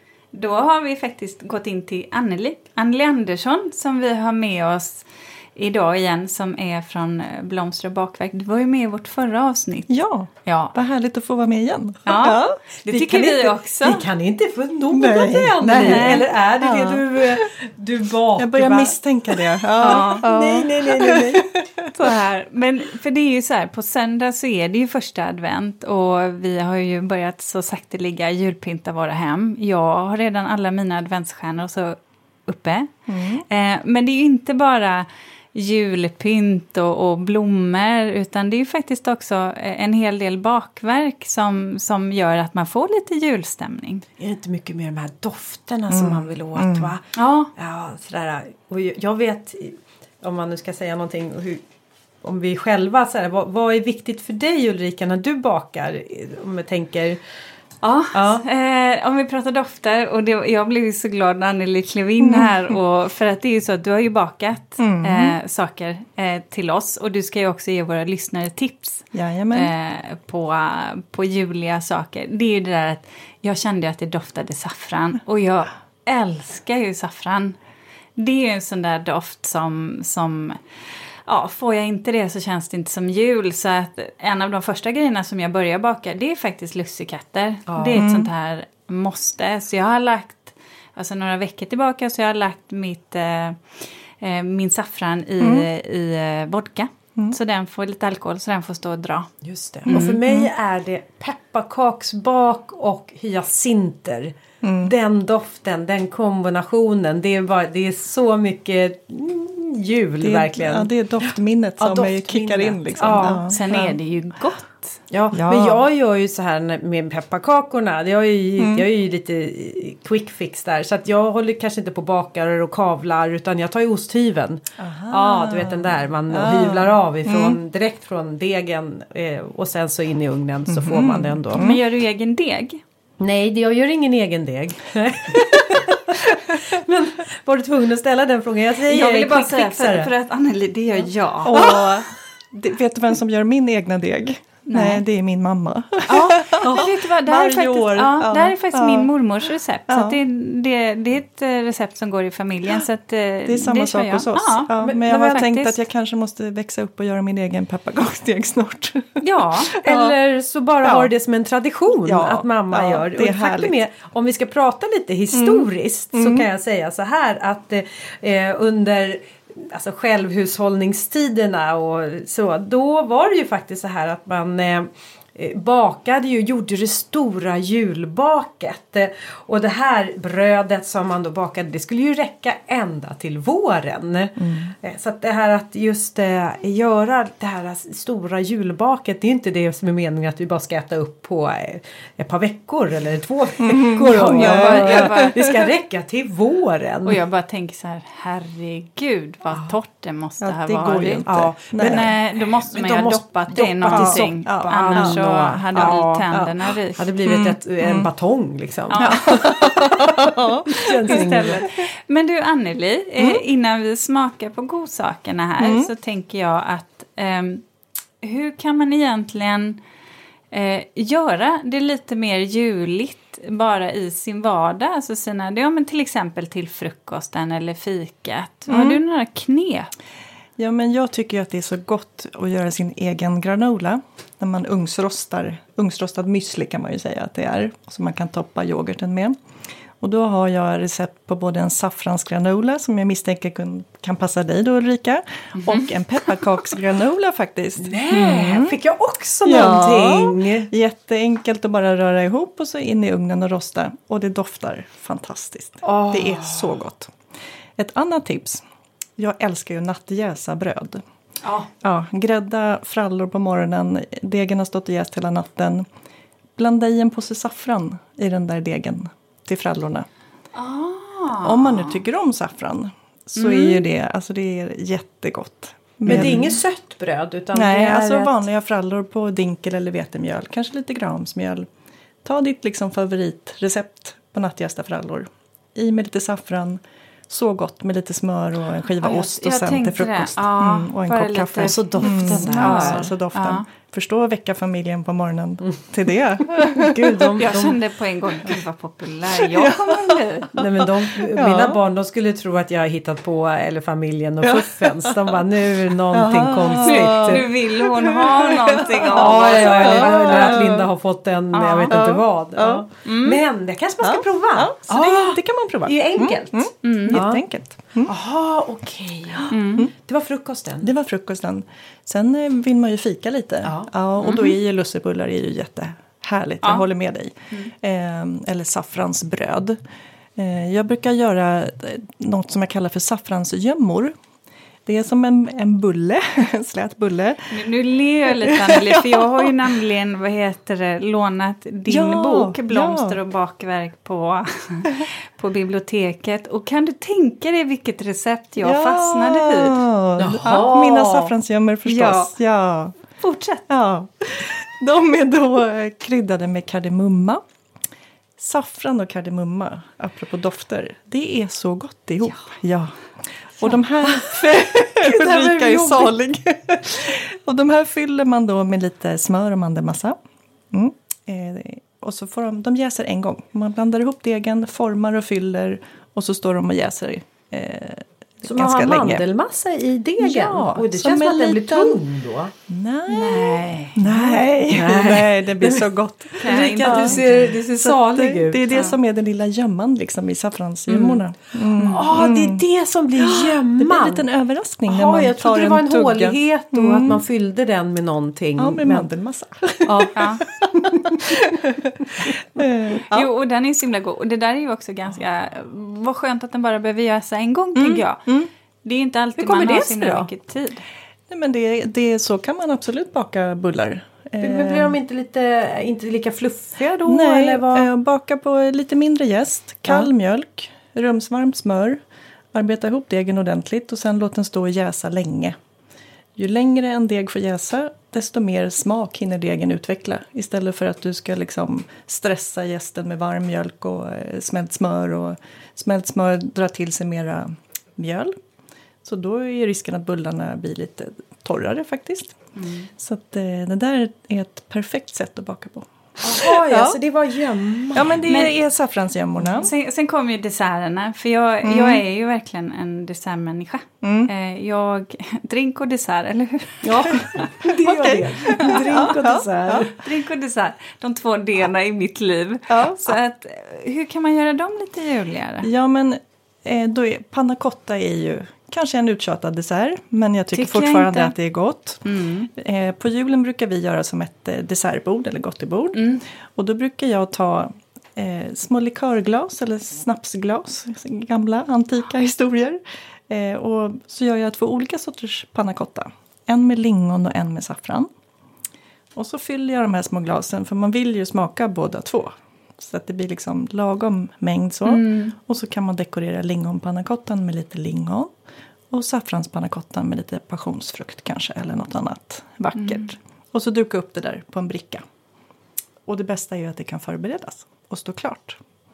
Då har vi faktiskt gått in till Anneli, Anneli Andersson som vi har med oss idag igen som är från eh, Blomster och bakverk. Du var ju med i vårt förra avsnitt. Ja, Ja, vad härligt att få vara med igen. ja. det tycker kan vi inte, också. Vi kan inte få nog Nej, av det nej. Eller är det Ja. det du, eh, du bakar? Jag börjar misstänka det. Ja. Nej, nej, nej, nej. nej. Så här. Men för det är ju så här, på söndag så är det ju första advent och vi har ju börjat så sakteliga julpynta våra hem. Jag har redan alla mina adventsstjärnor så uppe. Eh, men det är ju inte bara julpynt och, och blommor utan det är faktiskt också eh, en hel del bakverk som, som gör att man får lite julstämning. Är det inte mycket mer de här dofterna som man vill åt va? Ja, Ja, sådär. Och jag vet, om man nu ska säga någonting, hur, om vi själva, sådär, vad, vad är viktigt för dig Ulrika när du bakar? Om jag tänker, Ja, Ja. Eh, om vi pratar dofter och det, jag blev så glad när Anneli klev in här och för att det är ju så att du har ju bakat eh, saker eh, till oss och du ska ju också ge våra lyssnare tips eh, på, på juliga saker. Det är ju det där att jag kände att det doftade saffran och jag älskar ju saffran. Det är ju en sån där doft som, som ja, får jag inte det så känns det inte som jul. Så att en av de första grejerna som jag börjar baka det är faktiskt lussekatter. Det är ett sånt här måste. Så jag har lagt, alltså några veckor tillbaka så jag har lagt mitt, eh, eh, min saffran i, i eh, vodka. Så den får lite alkohol så den får stå och dra. just det. Och för mig är det pepparkaksbak och hyacinter. Den doften, den kombinationen, det är, bara, det är så mycket mm, jul det, är, verkligen. ja, det är doftminnet Ja, som doftminnet. kickar in. Liksom. Ja. Sen är det ju gott. Ja, Ja. men jag gör ju så här med pepparkakorna. Jag är ju, jag är ju lite quick fix där. Så att jag håller kanske inte på bakar och kavlar utan jag tar ju osthyveln. Ja, du vet den där man hyvlar av ifrån, direkt från degen eh, och sen så in i ugnen så får man den då. Men gör du egen deg? Nej, det- jag gör ingen egen deg. men var du tvungen att ställa den frågan? Jag säger Jag ville bara säga för, för att Anneli, det gör jag. Och det, vet du vem som gör min egna deg? Nej, det är min mamma. Ja, Vet du vad, det här är Varje faktiskt, år. ja, Ja, det här är faktiskt ja. min mormors recept. Så det, det, det är ett eh, recept som går i familjen. Så att, det, Det är samma kör sak jag. hos oss. Ja, men- jag har tänkt faktiskt- att jag kanske måste växa upp och göra min egen pepparkaksdeg snart. ja. Eller så bara har det som en tradition att mamma gör. det är och faktum. Mm. är, om vi ska prata lite historiskt så kan jag säga så här att eh, under alltså självhushållningstiderna och så då var det ju faktiskt så här att man eh, bakade ju, gjorde det stora julbaket. Eh, Och det här brödet som man då bakade det skulle ju räcka ända till våren. Mm. Eh, Så att det här att just eh, göra det här stora julbaket det är inte det som är meningen att vi bara ska äta upp på eh, ett par veckor eller två veckor. Mm. jag bara- jag bara- det ska räcka till våren. Och jag bara tänker så här, herregud vad torrt det måste Ja, ha det går varit. ju inte. Ja. Men nej, då måste man ju ha måste doppat det i någonting. soppa. Annars så Ja, hade ja, tänderna rykt. hade blivit ett, en batong liksom. Ja. Istället. Men du Anneli, eh, innan vi smakar på godsakerna här så tänker jag att ehm, hur kan man egentligen eh, göra det lite mer juligt bara i sin vardag? Alltså sina, ja, men till exempel till frukosten eller fikat. Har du några knep? Ja, men jag tycker ju att det är så gott att göra sin egen granola. När man ugnsrostar, ugnsrostad müsli kan man ju säga att det är. Som man kan toppa yoghurten med. Och då har jag recept på både en saffransgranola som jag misstänker kan passa dig då Ulrika. Och en pepparkaksgranola faktiskt. Nej, fick jag också Ja. någonting? Jätteenkelt att bara röra ihop och så in i ugnen och rosta. Och det doftar fantastiskt. Åh. Det är så gott. Ett annat tips. Jag älskar ju nattjäsa bröd. Ja. Ja, grädda frallor på morgonen. Degen har stått och jäst hela natten. Blanda i en påse saffran i den där degen till frallorna. Ah. Om man nu tycker om saffran så är ju det, alltså det är jättegott. Men det är inget sött bröd utan Nej, det är alltså ett... vanliga frallor på dinkel eller vetemjöl. Kanske lite gramsmjöl. Ta ditt liksom favoritrecept på nattjästa frallor. I med lite saffran. Så gott med lite smör och en skiva Ja, ost och sen till frukost. Ja, mm, och en kopp kaffe. Och så doften Mm, där. Ja, så doften. Ja. Förstå att väcka familjen på morgonen till det. Gud, de, Jag de, kände på en gång, gud vad populär jag kommer bli. nej, men de, Mina barn de skulle tro att jag har hittat på eller familjen och fuffens. De bara nu är det någonting Jaha. konstigt. Nu vill hon ha någonting av Ja, oss. ja, ja, eller, eller att Linda har fått en, jag vet inte Ja. vad. Ja. Ja. Men det kanske man ska prova. Ja, så Ah, det, det kan man prova. det är enkelt. Mm, Jätteenkelt. Mm. Jaha, okej. Det var frukosten. Det var frukosten. Sen eh, vill man ju fika lite. Ja. och då är ju lussebullar är ju jättehärligt. Jag Ja. håller med dig. Eh, eller saffransbröd. Eh, jag brukar göra eh, något som jag kallar för saffransgömmor. Det är som en, en bulle, en slät bulle. Nu, nu ler jag lite Anneli, för jag har ju nämligen, vad heter det, lånat din Ja, bok Blomster ja. och bakverk på, på biblioteket. Och kan du tänka dig vilket recept jag fastnade vid? Jaha. Ja, mina saffransgömmor förstås. Ja. Fortsätt. Ja. De är då eh, kryddade med kardemumma. Saffran och kardemumma, apropå dofter, det är så gott ihop. Ja. Och de här... Ulrika är salig. och de här fyller man då med lite smör och mandelmassa. Mm. Eh, och så får de, de jäser en gång. Man blandar ihop degen, formar och fyller och så står de och jäser eh, Så man ganska har länge. mandelmassa i degen? Ja, och det som känns som en att den blir liten- tung då. Nej. Nej. Nej. Nej, det blir så gott. Ulrika, du ser, du ser salig det, ut. det är det som är den lilla gömman liksom, i saffransgömmorna. Mm. Ja, det är det som blir gömman. Det blir en liten överraskning när Jaha, man jag tar trodde det var en tugga. hålighet och Mm. att man fyllde den med någonting. Ja, med Men- mandelmassa. Ja. Ja. Eh, ja. Jo, och den är så himla god. Och det där är ju också ganska... Vad skönt att den bara behöver göras en gång, tänker jag. Det är inte alltid man har det så himla då? mycket tid. Nej, men det, det, så kan man absolut baka bullar. Men Eh, blir de inte, lite, inte lika fluffiga då? Nej, eller vad? eh, baka på lite mindre jäst, kall mjölk, rumsvarmt smör. Arbeta ihop degen ordentligt och sen låt den stå och jäsa länge. Ju längre en deg får jäsa, desto mer smak hinner degen utveckla. Istället för att du ska liksom stressa jästen med varm mjölk och eh, smält smör. Och smält smör drar till sig mera mjöl. Så då är risken att bullarna blir lite torrare faktiskt. Så att, eh, det där är ett perfekt sätt att baka på. Jaha, ja, Ja. så det var gömma. Ja, men det Men- är saffransgömmorna. Sen, sen kommer ju desserterna, för jag, jag är ju verkligen en dessertmänniska. Eh, jag, drink och dessert, eller hur? Ja, det Okej. det. Drink och dessert. Drink och dessert, de två delarna i mitt liv. Ja. Så att, eh, hur kan man göra dem lite juligare? Ja, men eh, då är, panna cotta är ju kanske en uttjatad dessert. Men jag tycker, Tycker jag fortfarande inte. att det är gott. Mm. Eh, på julen brukar vi göra som ett eh, dessertbord eller gottebord. Mm. Och då brukar jag ta eh, små likörglas eller snapsglas, gamla antika historier. Eh, och så gör jag två olika sorters panna cotta. En med lingon och en med saffran. Och så fyller jag de här små glasen för man vill ju smaka båda två. Så att det blir liksom lagom mängd så. Mm. Och så kan man dekorera lingonpannacottan med lite lingon. Och saffranspannacottan med lite passionsfrukt kanske eller något annat vackert. Mm. Och så duka upp det där på en bricka. Och det bästa är ju att det kan förberedas och stå klart.